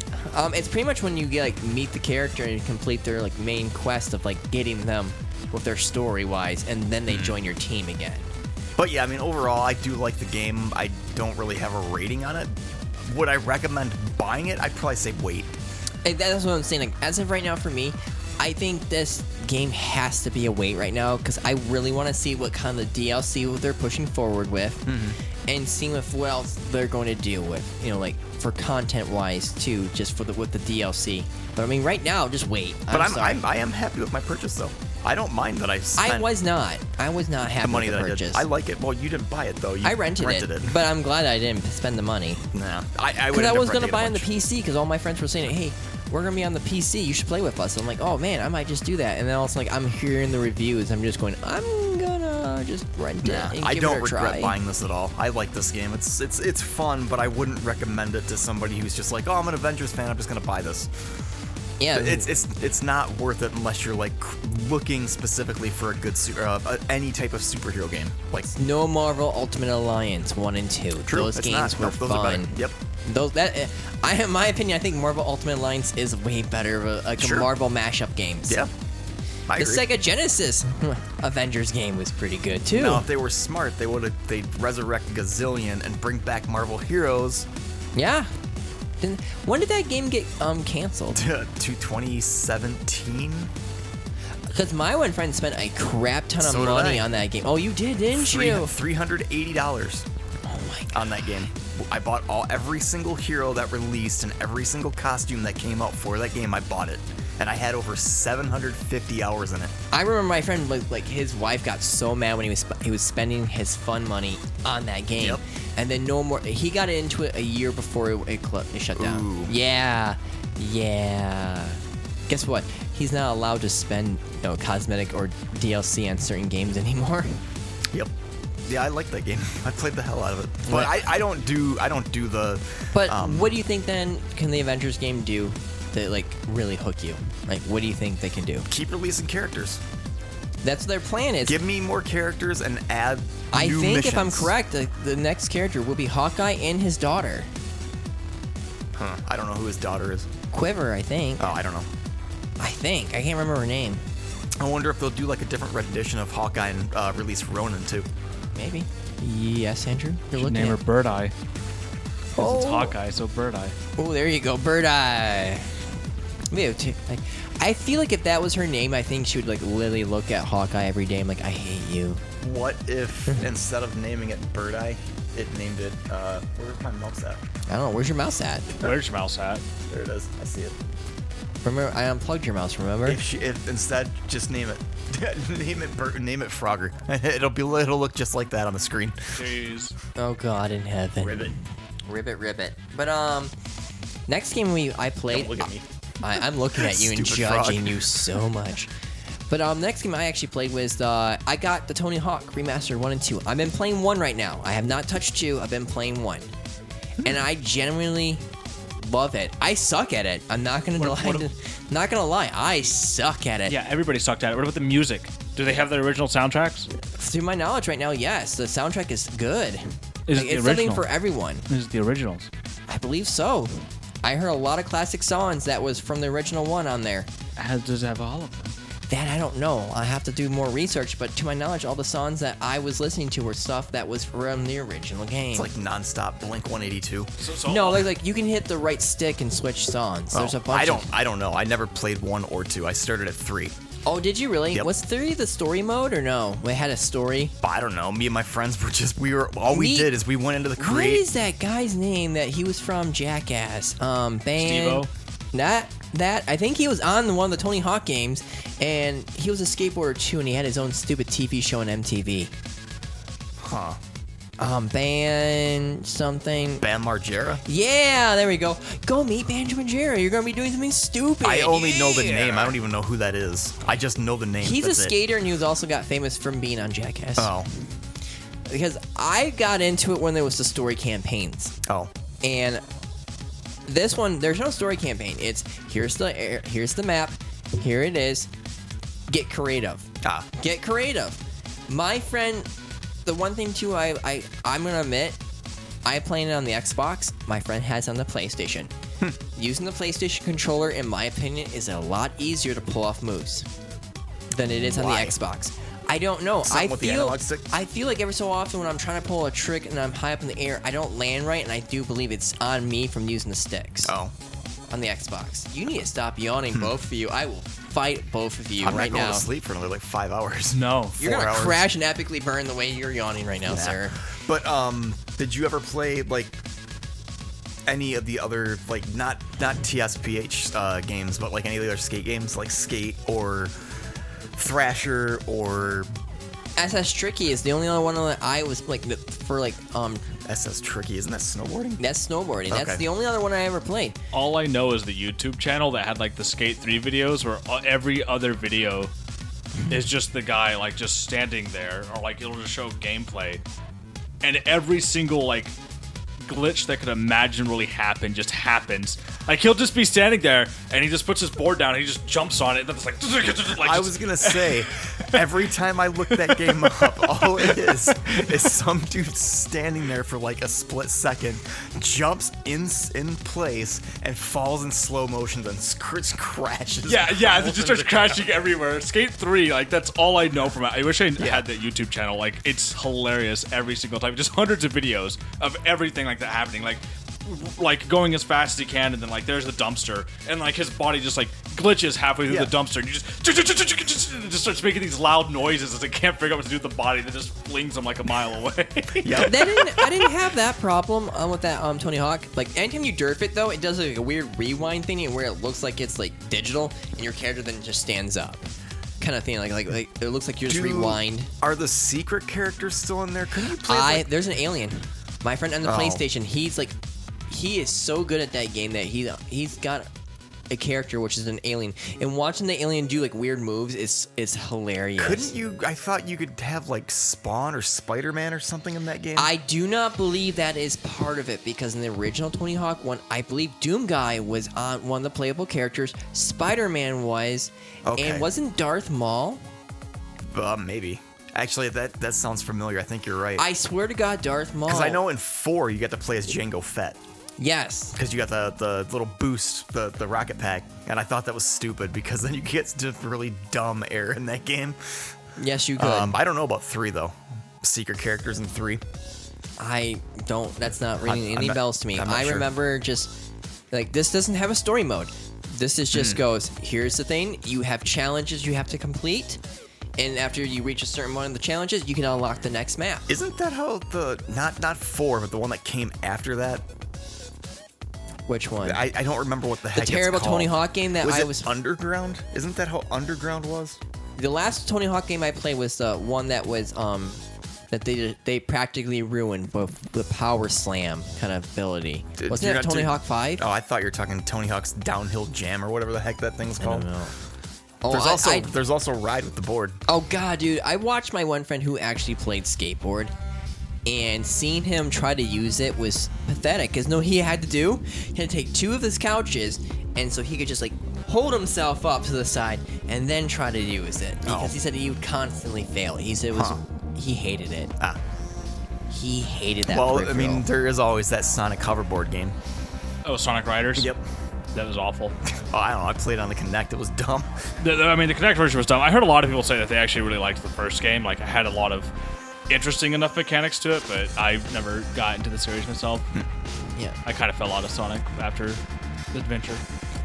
um, it's pretty much when you get, like meet the character and you complete their like main quest of like getting them with their story wise, and Mm-hmm. then they join your team again. But yeah, I mean, overall, I do like the game. I don't really have a rating on it. Would I recommend buying it? I'd probably say wait. And that's what I'm saying. Like as of right now, for me, I think this game has to be a wait right now because I really want to see what kind of DLC what they're pushing forward with, Mm-hmm. and seeing if what else they're going to deal with. You know, like for content wise too, just for the with the DLC. But I mean, right now, just wait. But I'm, sorry. I'm, I am happy with my purchase though. I don't mind that I spent I was not. I was not happy the money with that the I purchase. did. I like it. Well, you didn't buy it though. You I rented, it, but I'm glad I didn't spend the money. nah, I, I would. Because I was gonna buy on the PC because all my friends were saying, "Hey, we're gonna be on the PC. You should play with us." I'm like, "Oh man, I might just do that." And then also like I'm hearing the reviews. I'm just going, "I'm gonna just rent Yeah, it and I give don't it a regret try." buying this at all. I like this game. It's it's it's fun, but I wouldn't recommend it to somebody who's just like, oh, I'm an Avengers fan. I'm just gonna buy this. Yeah, It's it's it's not worth it unless you're like looking specifically for a good su- uh, uh, any type of superhero game. Like no Marvel Ultimate Alliance one and two. true, those it's games not. were Nope, those are fun. better. Yep. Those that eh, I in my opinion, I think Marvel Ultimate Alliance is way better of a, like Sure. a Marvel mashup games. Yeah. I The agree. Sega Genesis Avengers game was pretty good too. Now, if they were smart, they would have they would resurrect Gazillion and bring back Marvel Heroes Yeah. Didn't- When did that game get um canceled? to, to 2017. Because my one friend spent a crap ton of So did money I. on that game. Oh, you did, didn't Three- you? $380 Oh my god. on that game. I bought all every single hero that released and every single costume that came out for that game. I bought it, and I had over 750 hours in it. I remember my friend like, like his wife got so mad when he was sp- he was spending his fun money on that game, Yep. and then no more. He got into it a year before it, it, clo- it shut down. Ooh. Yeah, yeah. Guess what? He's not allowed to spend you know, cosmetic or DLC on certain games anymore. Yep. Yeah, I like that game. I played the hell out of it. But I, I don't do I don't do the But um, what do you think then? Can the Avengers game do to like really hook you? Like, what do you think they can do? keep releasing characters. That's what their plan is. Give me more characters and add. I new think if I'm missions. correct, the, the next character will be Hawkeye and his daughter, Huh, I don't know who his daughter is. Quiver. I think. Oh, I don't know. I think. I can't remember her name. I wonder if they'll do like a different rendition of Hawkeye and uh, release Ronan too. Maybe. Yes, Andrew. You're looking. Name her at- Bird Eye. 'Cause It's Oh. Hawkeye, so Bird Eye. Oh, there you go, Bird Eye. We have two- like, I feel like if that was her name, I think she would like literally look at Hawkeye every day. I'm like, I hate you. What if Mhm. instead of naming it Birdeye, it named it? Uh, where's my mouse at? I don't know. Where's your mouse at? Where's your mouse at? There it is. I see it. Remember, I unplugged your mouse. Remember? If, she, if instead just name it, name it Bir- name it Frogger. it'll be it'll look just like that on the screen. Jeez. Oh God in heaven. Ribbit, ribbit. But um, next game we I played. Don't look at me. I, I'm looking at you and Stupid frog. judging you so much. But um, next game I actually played was uh, I got the Tony Hawk Remastered One and Two. I've been playing one right now. I have not touched two. I've been playing one, and I genuinely love it. I suck at it. I'm not gonna What- lie. what- not gonna lie. I suck at it. Yeah, everybody sucked at it. What about the music? Do they have the original soundtracks? To my knowledge, right now, yes, the soundtrack is good. Is it Like, the it's something original? for everyone. This is the originals. I believe so. I heard a lot of classic songs that was from the original one on there. How does it have all of them? That I don't know. I have to do more research, but to my knowledge, all the songs that I was listening to were stuff that was from the original game. It's like nonstop Blink 182. no, like like you can hit the right stick and switch songs. There's Oh, a bunch. I don't Of, I don't know. I never played one or two. I started at three. Oh, did you really? Yep. Was three the story mode or no? It had a story. But I don't know. Me and my friends were just we were all we Me- did is we went into the What create. is that guy's name that he was from Jackass? Um, band. Steve-O? That that I think he was on the- one of the Tony Hawk games, and he was a skateboarder too, and he had his own stupid TV show on MTV. Huh. Um, band something. Bam Margera. Yeah, there we go. Go meet Benjamin Jerry. You're gonna be doing something stupid. I only know the Yeah. name. I don't even know who that is. I just know the name. He's That's a it. skater, and he was also got famous from being on Jackass. Oh, Because I got into it when there was the story campaigns. oh, and this one there's no story campaign it's here's the air- here's the map here it is get creative ah, get creative my friend the one thing too i, I i'm gonna admit i playing it on the xbox my friend has on the playstation Hmm. using the playstation controller in my opinion is a lot easier to pull off moves than it is Why? on the xbox I don't know. Something I with the feel analog stick? I feel like every so often when I'm trying to pull a trick and I'm high up in the air, I don't land right, and I do believe it's on me from using the sticks oh. Hmm. on the Xbox. You need to stop yawning, both of you. I will fight both of you I'm right not going now. to sleep for another like five hours. No. You're four gonna hours. crash and epically burn the way you're yawning right now, Nah. sir. But um, did you ever play like any of the other like not not TSPH uh, games, but like any of the other skate games, like Skate or Thrasher or SS Tricky is the only other one that I was like the- for like um SS Tricky? Isn't that snowboarding? that's snowboarding. Okay. That's the only other one I ever played. All I know is the YouTube channel that had like the Skate 3 videos where uh, every other video is just the guy like just standing there or like it'll just show gameplay. And every single like glitch that could imaginably happen just happens. Like he'll just be standing there and he just puts his board down and he just jumps on it and then it's like, like I just- was gonna say, every time I look that game up, all it is is some dude standing there for like a split second, jumps in in place, and falls in slow motion, then scr- crashes. Yeah, yeah, it just starts crashing everywhere. Skate 3, like, that's all I know from it. I wish I had that YouTube channel. Like, it's hilarious every single time. Just hundreds of videos of everything like that happening. Like, like going as fast as he can, and then like there's the dumpster, and like his body just like glitches halfway through Yeah. the dumpster, and you just just starts making these loud noises as they can't figure out what to do with the body. That just flings him like a mile away. Yep. That didn't I didn't have that problem um, with that um Tony Hawk. Like anytime you derp it though, it does like a weird rewind thingy where it looks like it's like digital and your character then just stands up. Kind of thing, like like, like it looks like you just Do- rewind. Are the secret characters still in there? Can you play? as, I like- there's an alien. My friend on the Oh. PlayStation, he's like, he is so good at that game that he he's got a character which is an alien, and watching the alien do like weird moves is is hilarious. couldn't you? I thought you could have like Spawn or Spider Man or something in that game. I do not believe that is part of it because in the original Tony Hawk one, I believe Doom Guy was on one of the playable characters. Spider Man was, Okay. and wasn't Darth Maul? uh, maybe. Actually, that that sounds familiar. I think you're right. I swear to God, Darth Maul. Because I know in four you get to play as Django Fett. Yes. because you got the, the little boost, the, the rocket pack, and I thought that was stupid because then you get to really dumb air in that game. Yes, you could. Um, I don't know about three though. Secret characters in three. I don't. That's not ringing I'm- I'm any not- bells to me. I'm not I sure. remember just like this doesn't have a story mode. This is Hmm. just goes. Here's the thing: you have challenges you have to complete, and after you reach a certain one of the challenges, you can unlock the next map. Isn't that how the not not four, but the one that came after that? Which one? I, I don't remember what the heck. it's terrible Tony called. Hawk game that was I it was- Underground. Isn't that how Underground was? the last Tony Hawk game I played was the one that was um that they they practically ruined with the power slam kind of ability. Did- Wasn't you're that not Tony doing- Hawk Five? Oh, I thought you were talking Tony Hawk's downhill jam or whatever the heck that thing's called. Oh, There's I- also I- there's also ride with the board. Oh god, dude! I watched my one friend who actually played skateboard, and seeing him try to use it was pathetic. Cause no, he had to do he had to take two of his couches, and so he could just like hold himself up to the side and then try to use it because he said he would constantly fail. He said it was Oh. Huh. he hated it. Ah. He hated that. Well, I peripheral. mean, there is always that Sonic hoverboard game. oh, Sonic Riders. That was awful. Oh, I don't know. I played on the Kinect. It was dumb. The, the- I mean, the Connect version was dumb. I heard a lot of people say that they actually really liked the first game. Like, I had a lot of interesting enough mechanics to it, but I never got into the series myself. yeah. I kind of fell out of Sonic after the adventure.